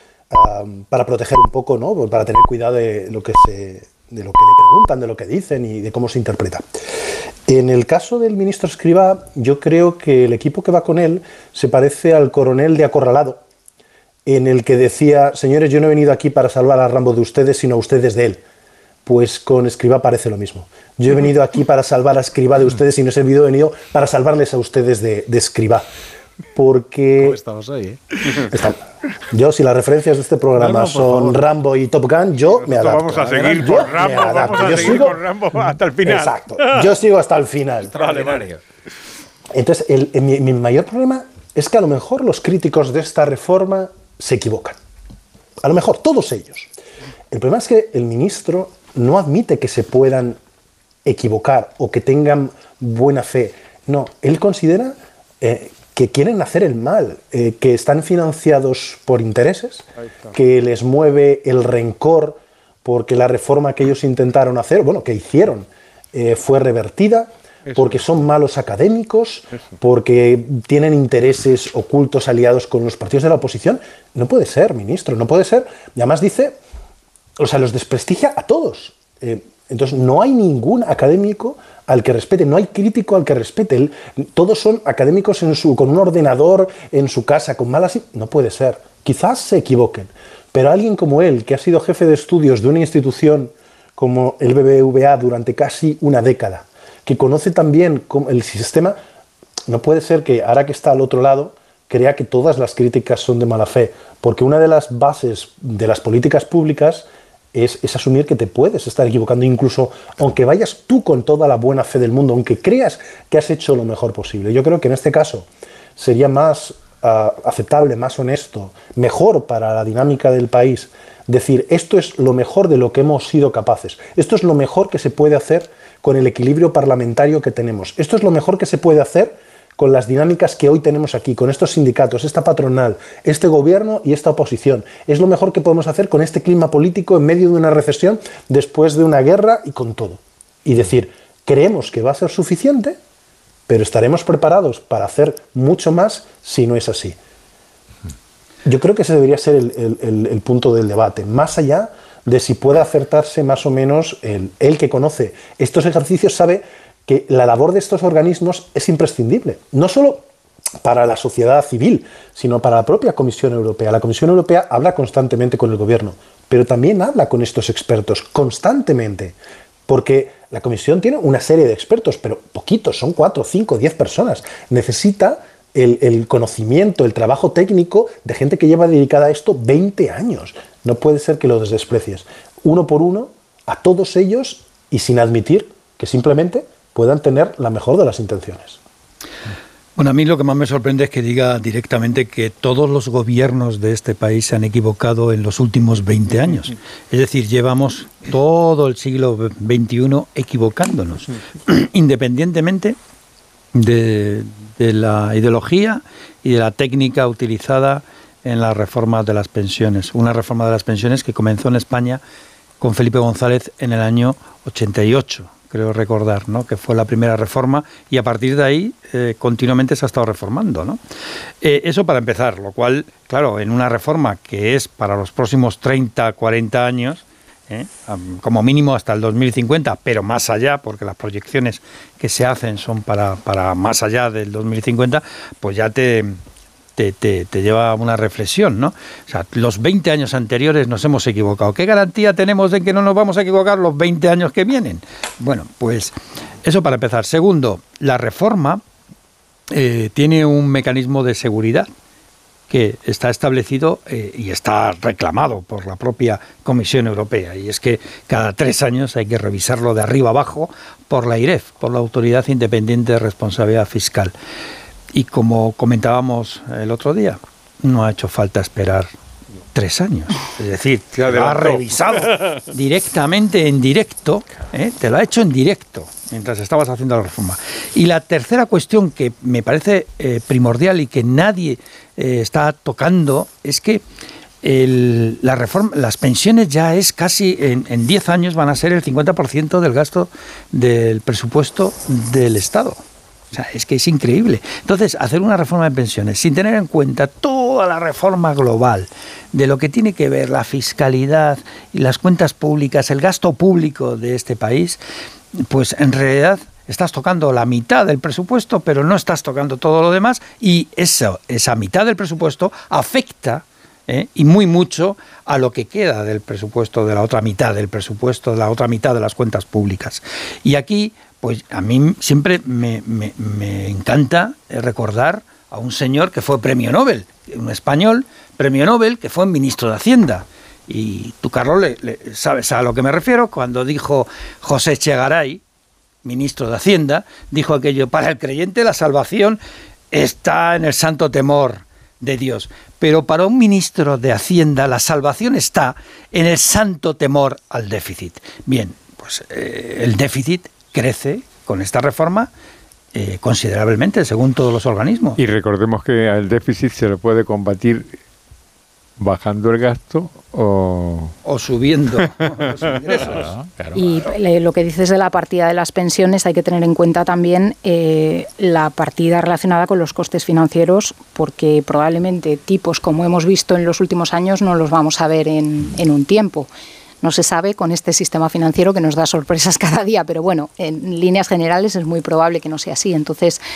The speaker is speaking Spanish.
para proteger un poco, ¿no? Pues para tener cuidado de lo que se, le preguntan, de lo que dicen y de cómo se interpreta. En el caso del ministro Escriba, yo creo que el equipo que va con él se parece al coronel de Acorralado, en el que decía, señores, yo no he venido aquí para salvar a Rambo de ustedes, sino a ustedes de él pues con Escriba parece lo mismo. Yo he venido aquí para salvar a Escriba de ustedes y no he venido para salvarles a ustedes de, de Escriba. Porque. estamos ahí, ¿eh? Yo, si las referencias de este programa son Rambo y Top Gun, yo me adapto. Vamos a seguir con Rambo, vamos a seguir con Rambo hasta el final. Exacto. Yo sigo hasta el final. Vale, Entonces, mi mayor problema es que a lo mejor los críticos de esta reforma se equivocan. A lo mejor, todos ellos. El problema es que el ministro no admite que se puedan equivocar o que tengan buena fe. No, él considera eh, que quieren hacer el mal, eh, que están financiados por intereses, que les mueve el rencor porque la reforma que ellos intentaron hacer, bueno, que hicieron, eh, fue revertida, porque son malos académicos, porque tienen intereses ocultos aliados con los partidos de la oposición. No puede ser, ministro, no puede ser. Y además dice o sea, los desprestigia a todos. Eh, entonces, no hay ningún académico al que respete, no hay crítico al que respete. todos son académicos en su, con un ordenador en su casa, con malas... No puede ser. Quizás se equivoquen, pero alguien como él, que ha sido jefe de estudios de una institución como el BBVA durante casi una década, que conoce también el sistema, no puede ser que ahora que está al otro lado crea que todas las críticas son de mala fe, porque una de las bases de las políticas públicas es, asumir que te puedes estar equivocando, incluso aunque vayas tú con toda la buena fe del mundo, aunque creas que has hecho lo mejor posible. Yo creo que en este caso sería más ah, aceptable, más honesto, mejor para la dinámica del país decir esto es lo mejor de lo que hemos sido capaces, esto es lo mejor que se puede hacer con el equilibrio parlamentario que tenemos, esto es lo mejor que se puede hacer con las dinámicas que hoy tenemos aquí, con estos sindicatos, esta patronal, este gobierno y esta oposición. Es lo mejor que podemos hacer con este clima político en medio de una recesión, después de una guerra y con todo. Y decir, creemos que va a ser suficiente, pero estaremos preparados para hacer mucho más si no es así. Yo creo que ese debería ser el, punto del debate, más allá de si puede acertarse más o menos el, el que conoce estos ejercicios, sabe que la labor de estos organismos es imprescindible, no solo para la sociedad civil, sino para la propia Comisión Europea. La Comisión Europea habla constantemente con el gobierno, pero también habla con estos expertos constantemente, porque la Comisión tiene una serie de expertos, pero poquitos, son cuatro, cinco, diez personas. Necesita el, conocimiento, el trabajo técnico de gente que lleva dedicada a esto 20 años. No puede ser que los desprecies uno por uno a todos ellos y sin admitir que simplemente puedan tener la mejor de las intenciones. Bueno, a mí lo que más me sorprende es que diga directamente que todos los gobiernos de este país se han equivocado en los últimos 20 años. Es decir, llevamos todo el siglo XXI equivocándonos, independientemente de, de, la ideología y de la técnica utilizada en la reforma de las pensiones. Una reforma de las pensiones que comenzó en España con Felipe González en el año 88 creo recordar, ¿no? que fue la primera reforma y a partir de ahí eh, continuamente se ha estado reformando. ¿no? Eh, eso para empezar, lo cual, claro, en una reforma que es para los próximos 30, 40 años, ¿eh? como mínimo hasta el 2050, pero más allá, porque las proyecciones que se hacen son para, para más allá del 2050, pues ya te, te, lleva a una reflexión, ¿no? O sea, los 20 años anteriores nos hemos equivocado. ¿Qué garantía tenemos de que no nos vamos a equivocar los 20 años que vienen? Bueno, pues eso para empezar. Segundo, la reforma eh, tiene un mecanismo de seguridad que está establecido eh, y está reclamado por la propia Comisión Europea. Y es que cada tres años hay que revisarlo de arriba abajo por la IREF, por la Autoridad Independiente de Responsabilidad Fiscal. Y como comentábamos el otro día, no ha hecho falta esperar tres años. Es decir, te lo ha revisado directamente en directo, ¿eh? te lo ha hecho en directo mientras estabas haciendo la reforma. Y la tercera cuestión que me parece eh, primordial y que nadie eh, está tocando es que el- la reforma, las pensiones ya es casi, en, en 10 años van a ser el 50% del gasto del presupuesto del Estado. O sea, es que es increíble. Entonces, hacer una reforma de pensiones sin tener en cuenta toda la reforma global de lo que tiene que ver la fiscalidad y las cuentas públicas, el gasto público de este país, pues en realidad estás tocando la mitad del presupuesto, pero no estás tocando todo lo demás y eso, esa mitad del presupuesto afecta ¿eh? y muy mucho a lo que queda del presupuesto, de la otra mitad del presupuesto, de la otra mitad de las cuentas públicas. Y aquí, pues a mí siempre me, encanta recordar a un señor que fue premio Nobel, un español, premio Nobel, que fue ministro de Hacienda. Y tú, Carlos, le- sabes a lo que me refiero cuando dijo José Chegaray, ministro de Hacienda, dijo aquello, para el creyente la salvación está en el santo temor de Dios, pero para un ministro de Hacienda la salvación está en el santo temor al déficit. Bien, pues eh, el déficit crece con esta reforma eh, considerablemente, según todos los organismos. Y recordemos que al déficit se lo puede combatir bajando el gasto o... O subiendo los ingresos. Y le- lo que dices de la partida de las pensiones, hay que tener en cuenta también eh, la partida relacionada con los costes financieros, porque probablemente tipos como hemos visto en los últimos años no los vamos a ver en, en un tiempo. No se sabe con este sistema financiero que nos da sorpresas cada día, pero bueno, en líneas generales es muy probable que no sea así. Entonces,